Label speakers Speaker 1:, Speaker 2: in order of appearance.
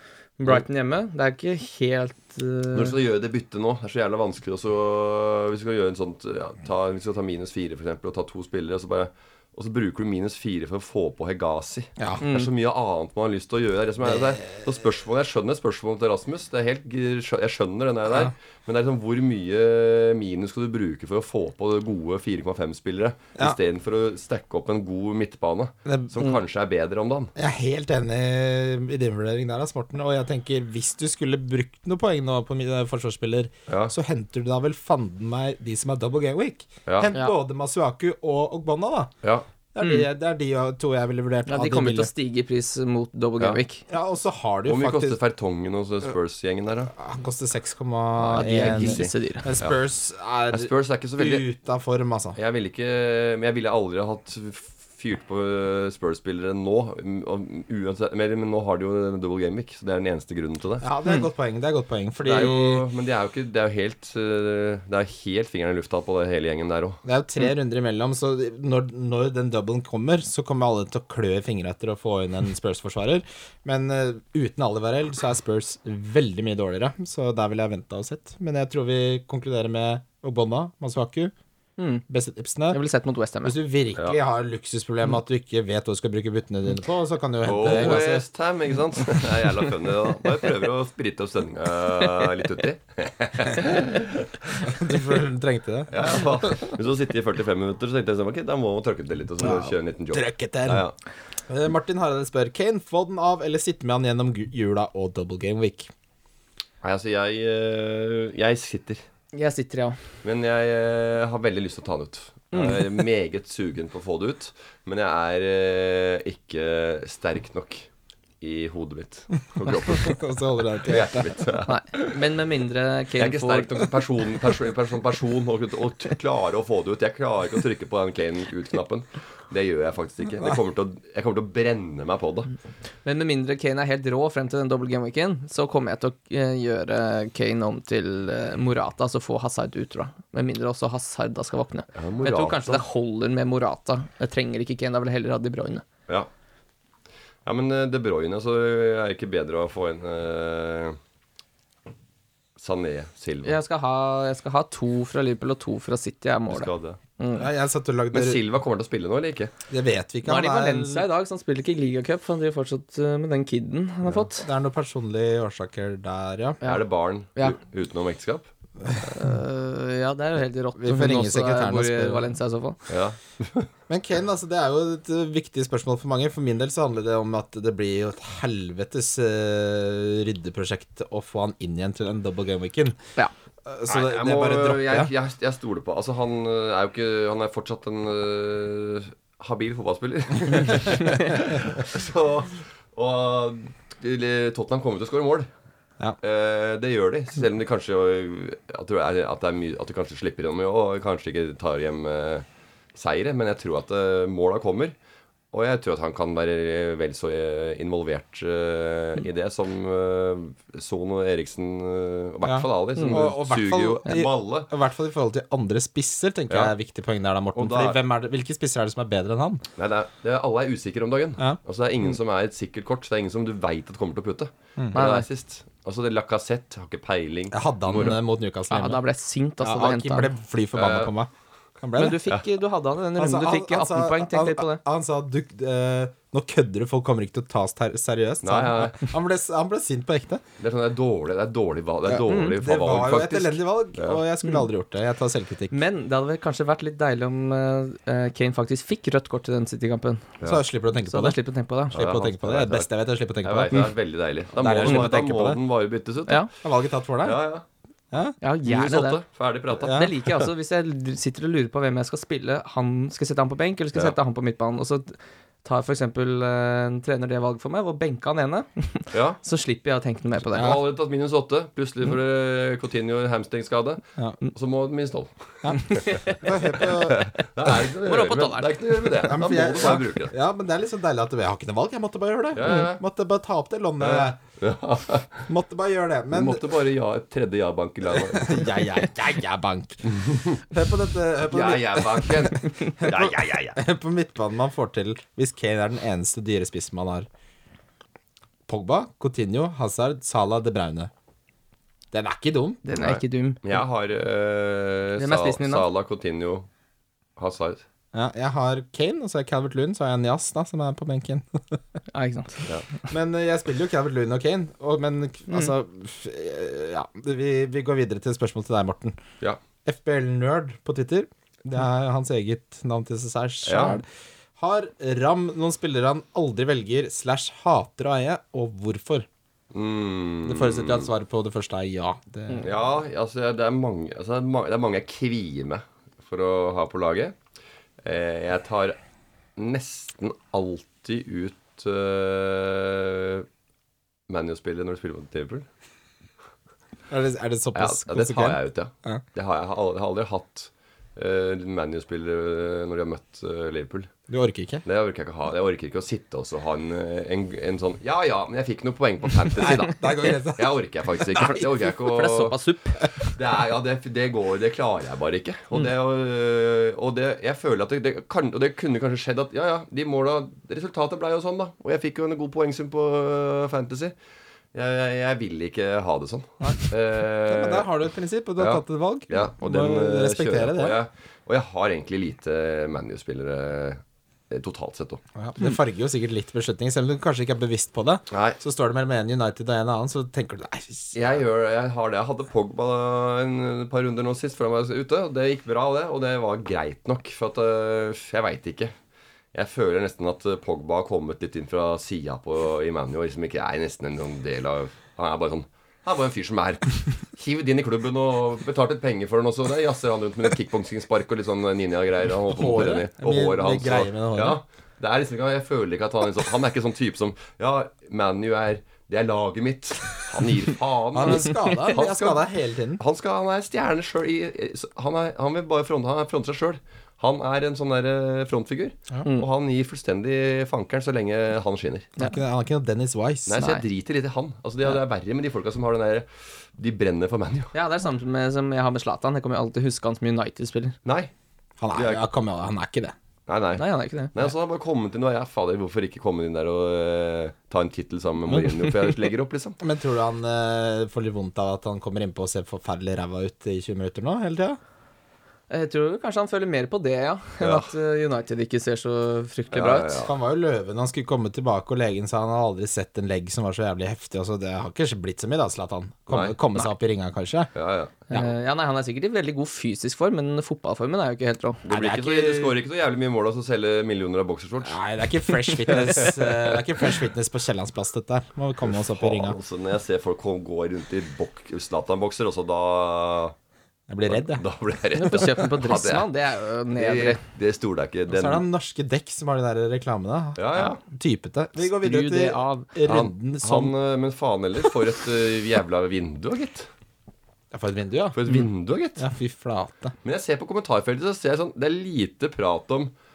Speaker 1: Brighton hjemme. Det er ikke helt eh,
Speaker 2: Når du skal gjøre det byttet nå, det er så jævla vanskelig også Hvis du skal gjøre en sånn ja, ta, Hvis du skal ta minus fire, for eksempel, og ta to spillere, og så bare og så bruker du minus fire for å få på Hegazi.
Speaker 3: Ja.
Speaker 2: Det er så mye annet man har lyst til å gjøre. Det er det som er det er, og spørsmålet, Jeg skjønner spørsmålet til Rasmus. Det er helt, gr- skjø- jeg skjønner den der, Men det er liksom hvor mye minus skal du bruke for å få på gode 4,5-spillere, i
Speaker 3: Ja.
Speaker 2: istedenfor å stacke opp en god midtbane,
Speaker 3: Det-
Speaker 2: som kanskje er bedre om dagen.
Speaker 3: Jeg er helt enig i din vurdering der, ass, Morten. Og jeg tenker, hvis du skulle brukt noen poeng nå på min eh, forsvarsspiller,
Speaker 2: Ja.
Speaker 3: så henter du da vel fanden meg de som er double game week.
Speaker 2: Ja.
Speaker 3: Hent
Speaker 1: Ja. Mm.
Speaker 3: både Masuaku og Ogbonna, da.
Speaker 2: Ja.
Speaker 3: Det er, de, det er de to jeg ville vurdert.
Speaker 1: ja,
Speaker 3: av
Speaker 1: De kommer
Speaker 3: billige.
Speaker 1: til å stige i pris mot Double
Speaker 2: Ja.
Speaker 1: Game Week.
Speaker 3: ja, og så har du
Speaker 2: Hvor mye koster
Speaker 3: faktisk
Speaker 2: Fertongen og så Spurs-gjengen der, da?
Speaker 3: Han koster
Speaker 2: de er
Speaker 3: 6,1.
Speaker 2: gisselig.
Speaker 1: Disse dyra.
Speaker 3: Men Spurs er
Speaker 2: Nei, Spurs er ikke så veldig
Speaker 3: ute av form, altså.
Speaker 2: Jeg ville ikke Men jeg ville aldri hatt fyrt på eh, Spurs-spillere nå. um, og Uansett, men, men nå har de jo double game week, så det er den eneste grunnen til det.
Speaker 3: Ja, det er et godt poeng. Det er et godt poeng fordi
Speaker 2: Mm. Det er jo, men det er jo ikke Det er jo helt uh, Det er helt fingeren i lufta på det hele gjengen der òg.
Speaker 3: Det er jo
Speaker 1: Mm.
Speaker 3: tre runder imellom, så når, når den doublen kommer, så kommer alle til å klø i fingra etter å få inn en Spurs-forsvarer. Men eh, uten Alivarel så er Spurs veldig mye dårligere, så der ville jeg venta og sett. Men jeg tror vi konkluderer med Obonna, Masuaku,
Speaker 1: Mm.
Speaker 3: beste tipsene.
Speaker 1: Jeg ville sett mot Westham.
Speaker 3: Hvis du virkelig har luksusproblemet at du ikke vet hva du skal bruke buttene dine på, så kan du jo
Speaker 2: Og
Speaker 3: hente Gassi.
Speaker 2: Westham, ikke sant? Det er jævla funny. Da. Bare prøver å sprite opp stemninga litt uti.
Speaker 3: Du får- trengte det.
Speaker 2: Ja, ja. Hvis du sitter i 45 minutter, så tenkte jeg sånn, ok, da må man tørke ut det litt, og så kjøre en liten job.
Speaker 3: Trykk etter.
Speaker 2: Ja, ja.
Speaker 3: Eh, Martin Hareide spør Kane, få den av eller sitte med han gjennom gu- jula og double game week.
Speaker 2: Nei, altså, jeg eh, Jeg sitter.
Speaker 1: Jeg sitter, ja.
Speaker 2: Men jeg eh, har veldig lyst til å ta den ut. Jeg er meget sugen på å få det ut. Men jeg er eh, ikke sterk nok i hodet mitt og kroppen
Speaker 3: Og så holder du deg
Speaker 2: og
Speaker 3: til
Speaker 2: hjertet mitt. Jeg
Speaker 1: Nei. Men med mindre
Speaker 2: er
Speaker 1: Kane
Speaker 2: ikke
Speaker 1: får
Speaker 2: sterk nok som person, person, person, person og, og t- klare å få det ut. Jeg klarer ikke å trykke på den clean ut-knappen. Det gjør jeg faktisk ikke. Det kommer til å, jeg kommer til å brenne meg på det.
Speaker 1: Men med mindre Kane er helt rå frem til den double game-weeken, så kommer jeg til å eh, gjøre Kane om til eh, Morata, altså få Hazard ut, tror jeg. Med mindre også Hazard da skal våkne.
Speaker 2: Ja,
Speaker 1: Men jeg tror kanskje
Speaker 2: Morata.
Speaker 1: det holder med Morata. Jeg trenger ikke Kane, da vil jeg heller ha De Bruyne.
Speaker 2: Ja. ja, men eh, De Bruyne så er det ikke bedre å få en eh, Sané Silva.
Speaker 1: Jeg skal, ha, jeg skal ha to fra Liverpool og to fra City, er
Speaker 2: Du
Speaker 1: målet.
Speaker 2: skal ha det.
Speaker 3: Ja, jeg satt og lagde
Speaker 2: Men Silva kommer til å spille nå, eller ikke?
Speaker 3: Det vet vi ikke.
Speaker 1: Nå er de i
Speaker 3: Han er-
Speaker 1: Valencia i dag, så han spiller ikke ligacup, for han driver fortsatt eh, med den kiden han har fått.
Speaker 3: Det er noen personlige årsaker der, ja.
Speaker 2: Er det barn
Speaker 1: Ja.
Speaker 2: u- utenom ekteskap?
Speaker 1: Eh, ja, det er jo helt rått.
Speaker 3: Vi får
Speaker 1: Hun
Speaker 3: ringe
Speaker 1: også er-
Speaker 3: sekretæren og
Speaker 1: bor i
Speaker 3: spørre.
Speaker 1: Valencia i så fall.
Speaker 2: Ja.
Speaker 3: Men Kane, altså, det er jo et uh, viktig spørsmål for mange. For min del så handler det om at det blir jo et helvetes uh, ryddeprosjekt å få han inn igjen til en double game-weekend.
Speaker 1: Ja.
Speaker 3: så det,
Speaker 2: jeg,
Speaker 3: det
Speaker 2: må-
Speaker 3: bare dropper
Speaker 2: jeg,
Speaker 3: jeg.
Speaker 2: jeg, jeg stoler på Altså, han øh, er jo ikke Han er fortsatt en øh, habil fotballspiller. så Og eller, Tottenham kommer til å skåre mål.
Speaker 3: Ja.
Speaker 2: Eh, det gjør de, selv om de kanskje øh, At det er, at det er mye At de kanskje slipper gjennom og kanskje ikke tar hjem eh, seire, men jeg tror at eh, måla kommer. Og jeg tror at han kan være vel så eh, involvert eh, i det som eh, Son og Eriksen eh, og I hvert
Speaker 3: Ja.
Speaker 2: fall Ali, som
Speaker 3: Mm. Og- og hvert
Speaker 2: suger
Speaker 3: fall
Speaker 2: jo
Speaker 3: i-
Speaker 2: balle.
Speaker 3: I hvert fall i forhold til andre spisser, tenker
Speaker 2: Ja.
Speaker 3: jeg er viktig poeng der, da, Morten.
Speaker 2: Og da-
Speaker 3: Fordi hvem er det, hvilke spisser er det som er bedre enn han?
Speaker 2: Nei, det er, det er, alle er usikre om dagen.
Speaker 3: Ja.
Speaker 2: Altså, det er ingen som er et sikkert kort. Det er ingen som du veit at kommer til å putte. Mm.
Speaker 1: Nei,
Speaker 2: Det
Speaker 1: nei.
Speaker 2: er sist. Altså, det er Lacassette har ikke peiling.
Speaker 3: Jeg hadde han eh, mot Newcastle
Speaker 1: ja,
Speaker 3: hjemme.
Speaker 1: da ble jeg sint,
Speaker 3: Ja,
Speaker 1: altså. da
Speaker 3: Hakim
Speaker 1: hentet han.
Speaker 3: ble fly forbanna
Speaker 2: Eh,
Speaker 3: på meg. Han ble
Speaker 1: Men
Speaker 3: det.
Speaker 1: du, fikk, du hadde han i den runden.
Speaker 3: Altså,
Speaker 1: du fikk 18
Speaker 3: han- altså,
Speaker 1: poeng. Tenk
Speaker 3: han-
Speaker 1: litt på det.
Speaker 3: Han sa du, eh, nå kødder du, folk kommer ikke til å ta oss ter- seriøst. sa
Speaker 2: Nei,
Speaker 3: han. Han, ble, han ble sint på ekte.
Speaker 2: Det er sånn det er dårlig, det er dårlig, valg, det er dårlig
Speaker 3: Mm. Det
Speaker 2: valg,
Speaker 3: var jo et
Speaker 2: faktisk. Mm.
Speaker 3: elendig valg, og jeg skulle aldri gjort det. Jeg tar selvkritikk.
Speaker 1: Men det hadde vel kanskje vært litt deilig om eh, Kane faktisk fikk rødt kort til den City-kampen.
Speaker 3: Så jeg slipper å tenke
Speaker 1: Så
Speaker 3: på det.
Speaker 1: hadde jeg sluppet å tenke på det.
Speaker 3: Slipper å tenke på det. Det er det beste jeg vet. Jeg slipper å tenke på
Speaker 2: Jeg vet,
Speaker 3: det.
Speaker 2: det er veldig deilig. Da
Speaker 3: Det er
Speaker 2: må,
Speaker 3: det jeg
Speaker 2: den,
Speaker 3: slipper å
Speaker 2: da
Speaker 3: tenke
Speaker 2: må
Speaker 3: på det.
Speaker 2: den bare byttes ut.
Speaker 1: Ja,
Speaker 2: da.
Speaker 3: Er valget tatt for deg?
Speaker 2: Ja, ja.
Speaker 1: ja
Speaker 2: Minus
Speaker 1: gjerne det.
Speaker 2: åtte. Ferdig prata.
Speaker 3: Ja.
Speaker 1: Det liker jeg også. Hvis jeg l- sitter og lurer på hvem jeg skal spille han, Skal jeg sette han på benk, eller skal jeg
Speaker 2: Ja.
Speaker 1: sette han på midtbanen? Og så tar f.eks. en trener det valget for meg, hvor benka han ene,
Speaker 2: Ja.
Speaker 1: så slipper jeg å tenke noe mer på det.
Speaker 2: Han har allerede tatt minus åtte, plutselig for uh, Coutinho hamstringskade.
Speaker 3: Mm. Ja.
Speaker 2: Og så må han minst tolv.
Speaker 3: Får jeg se på
Speaker 2: Det er ikke noe
Speaker 1: Må
Speaker 2: å gjøre
Speaker 1: opp på
Speaker 2: med-
Speaker 1: talleren.
Speaker 2: det er ikke noe å gjøre med det. Da
Speaker 3: men
Speaker 2: må
Speaker 3: for
Speaker 2: du
Speaker 3: jeg-
Speaker 2: bare bruke det.
Speaker 3: Ja, men det er litt sånn deilig at jeg har ikke noe valg. Jeg måtte bare gjøre det.
Speaker 2: Ja, ja, ja.
Speaker 3: Måtte bare ta opp det lånet. Måtte bare gjøre det.
Speaker 2: Du
Speaker 3: Men
Speaker 2: måtte bare ja et tredje ja-bank i landet.
Speaker 3: ja, ja, ja, ja, bank. Hør på dette. Hør på,
Speaker 2: Ja, ja-banken. Ja, ja, ja, ja.
Speaker 3: hør på midtbanen man får til hvis Kane er den eneste dyre spissen man har. Pogba, Coutinho, Hazard, Salah, De Braune. Den er ikke dum.
Speaker 1: Den er ikke dum.
Speaker 2: Jeg har eh,
Speaker 1: Hvem er
Speaker 2: Sa-
Speaker 1: spissen din da?
Speaker 2: Salah Coutinho Hazard.
Speaker 3: Ja, jeg har Kane, og så har jeg Calvert Lund, så har jeg Nias, da, som er på benken.
Speaker 1: Ja, ikke sant.
Speaker 3: Men eh, jeg spiller jo Calvert Lund og Kane, og, men k- altså f- eh, Ja, vi, vi går videre til et spørsmål til deg, Morten.
Speaker 2: Ja.
Speaker 3: FBL-nerd på Twitter. Det er hans eget navn til seg sjæl. Har Ram noen spillere han aldri velger slash hater å eie, og hvorfor? Det forutsetter at svaret på det første er ja. Det,
Speaker 2: Mm. Ja, altså, det, er mange, altså, det er ma- det er mange jeg kvier meg for å ha på laget. Eh, jeg tar nesten alltid ut eh, ManU-spillet når du spiller mot Liverpool.
Speaker 3: er, det, er det
Speaker 2: Ja,
Speaker 3: såpass
Speaker 2: ja, det tar jeg ut, ja.
Speaker 3: Ja.
Speaker 2: Det har jeg, jeg har aldri, jeg har aldri hatt uh, ManU-spillere når de har møtt eh, Liverpool.
Speaker 3: Du orker ikke?
Speaker 2: Det orker jeg ikke å ha. Jeg orker ikke å sitte og så ha en, eh, en, en sånn Ja ja, men jeg fikk noen poeng på Fantasy, da.
Speaker 3: Der går grensa.
Speaker 2: Jeg orker jeg faktisk ikke. For, det orker jeg ikke å
Speaker 1: For det er såpass supp.
Speaker 2: det er, ja, det, det går, det klarer jeg bare ikke. Og det, øh, og det jeg føler at det, det kan, Og det kunne kanskje skjedd at Ja, ja, de måla Resultatet blei jo sånn, da. Og jeg fikk jo en god poengsum på øh, Fantasy. Jeg, jeg, jeg vil ikke ha det sånn.
Speaker 3: Ja, men der
Speaker 2: Eh,
Speaker 3: har du et prinsipp, og du har
Speaker 2: Ja.
Speaker 3: tatt et valg.
Speaker 2: ja, og
Speaker 3: Du må
Speaker 2: den øh,
Speaker 3: respektere
Speaker 2: kjører jeg på.
Speaker 3: det.
Speaker 2: Jeg, og jeg har egentlig lite ManU-spillere eh, totalt sett òg.
Speaker 3: Ja, det farger jo sikkert litt beslutning, selv om du kanskje ikke er bevisst på det.
Speaker 2: Nei.
Speaker 3: Så står det mellom en United og en annen, så tenker du nei,
Speaker 2: Jeg, gjør, jeg har det. Jeg hadde Pogba en et par runder nå sist før han var ute. Og det gikk bra, det. Og det var greit nok. For at øh, Jeg veit ikke. Jeg føler nesten at øh, Pogba har kommet litt inn fra sida på Imanu. Og liksom ikke er nesten en sånn del av Han er bare sånn han er bare en fyr som er. Hiv det inn i klubben og betalt litt penger for den også. Det jazzer han rundt med litt kickboksingspark og litt sånn ninja-greier. han holder på med
Speaker 3: Håret?
Speaker 2: trening. Og
Speaker 3: Mye-
Speaker 2: håret
Speaker 3: mye
Speaker 2: hans.
Speaker 3: greier med det håret.
Speaker 2: og- Ja, det er liksom ikke, jeg føler ikke at han er sånn Han er ikke sånn type som Ja, ManU er Det er laget mitt. Han gir faen.
Speaker 3: Han er skada.
Speaker 2: Han
Speaker 3: Jeg er
Speaker 2: skal-
Speaker 3: skada hele tiden.
Speaker 2: Han, skal, han er stjerne sjøl. Han, er- han vil bare fronte, han er fronte seg sjøl. Han er en sånn der eh, frontfigur. Og han gir fullstendig fankeren så lenge han skinner.
Speaker 3: Han er ikke- han er ikke noe Dennis Wise.
Speaker 2: Nei, så jeg driter litt i han. Altså, det, det er verre med de folka som har den der De brenner for ManU.
Speaker 1: Ja, det er det samme som- som jeg har med Zlatan. Jeg kommer jo alltid til å huske han som United-spiller.
Speaker 2: Nei.
Speaker 3: Han
Speaker 2: Det
Speaker 3: er,
Speaker 2: er-
Speaker 3: ja, kom igjen, han er ikke det.
Speaker 2: Nei, nei.
Speaker 1: Nei, han er ikke det.
Speaker 2: Nei, altså, han har bare kommet inn og jeg, fader, hvorfor ikke komme inn der og eh, ta en tittel sammen med Mourinho? For jeg legger opp, liksom.
Speaker 3: Men tror du han eh, får litt vondt av at han kommer innpå og ser forferdelig ræva ut i 20 minutter nå hele tida?
Speaker 1: Jeg tror kanskje han føler mer på det, ja, enn
Speaker 2: Ja.
Speaker 1: at eh, United ikke ser så fryktelig
Speaker 2: Ja,
Speaker 1: bra
Speaker 2: ja,
Speaker 1: ut.
Speaker 2: ja.
Speaker 3: Han var jo løven han skulle komme tilbake, og legen sa han hadde aldri sett en legg som var så jævlig heftig. Altså, det har ikke blitt så mye, da, Zlatan.
Speaker 2: Nei.
Speaker 3: Komme, komme seg opp i ringa, kanskje.
Speaker 2: Ja, ja.
Speaker 1: Ja. Eh, ja, nei, Han er sikkert i veldig god fysisk form, men fotballformen er jo ikke helt rå.
Speaker 2: Du, blir
Speaker 3: det er
Speaker 2: ikke så, du skårer ikke så jævlig mye mål av å selge millioner av boksershorts.
Speaker 3: Nei, det er ikke Fresh Fitness, eh, det er ikke fresh fitness på Kiellandsplass, dette her. Må komme oss opp i ringa.
Speaker 2: Faen, altså, når jeg ser folk kom- gå rundt i bok- Zlatan-bokser, også da
Speaker 3: Jeg blir redd, jeg.
Speaker 2: Da blir jeg
Speaker 1: Du
Speaker 2: redd.
Speaker 1: får kjøpt den på
Speaker 2: Ja,
Speaker 1: Dressmann, det er jo nedre.
Speaker 2: Det, det stoler jeg ikke.
Speaker 3: Så er det
Speaker 2: Den,
Speaker 3: han norske dekk som har de der reklamene.
Speaker 2: Ja, ja.
Speaker 3: Typete. Vi går videre
Speaker 1: Skru det av.
Speaker 3: til
Speaker 2: han,
Speaker 3: runden
Speaker 2: han,
Speaker 3: som
Speaker 2: eh, men faen heller, for et eh, jævla vindu, gitt.
Speaker 3: Ja, For et vindu, ja.
Speaker 2: For et vindu, gitt.
Speaker 3: Ja, fy flate.
Speaker 2: Men jeg ser på kommentarfeltet, så ser jeg sånn Det er lite prat om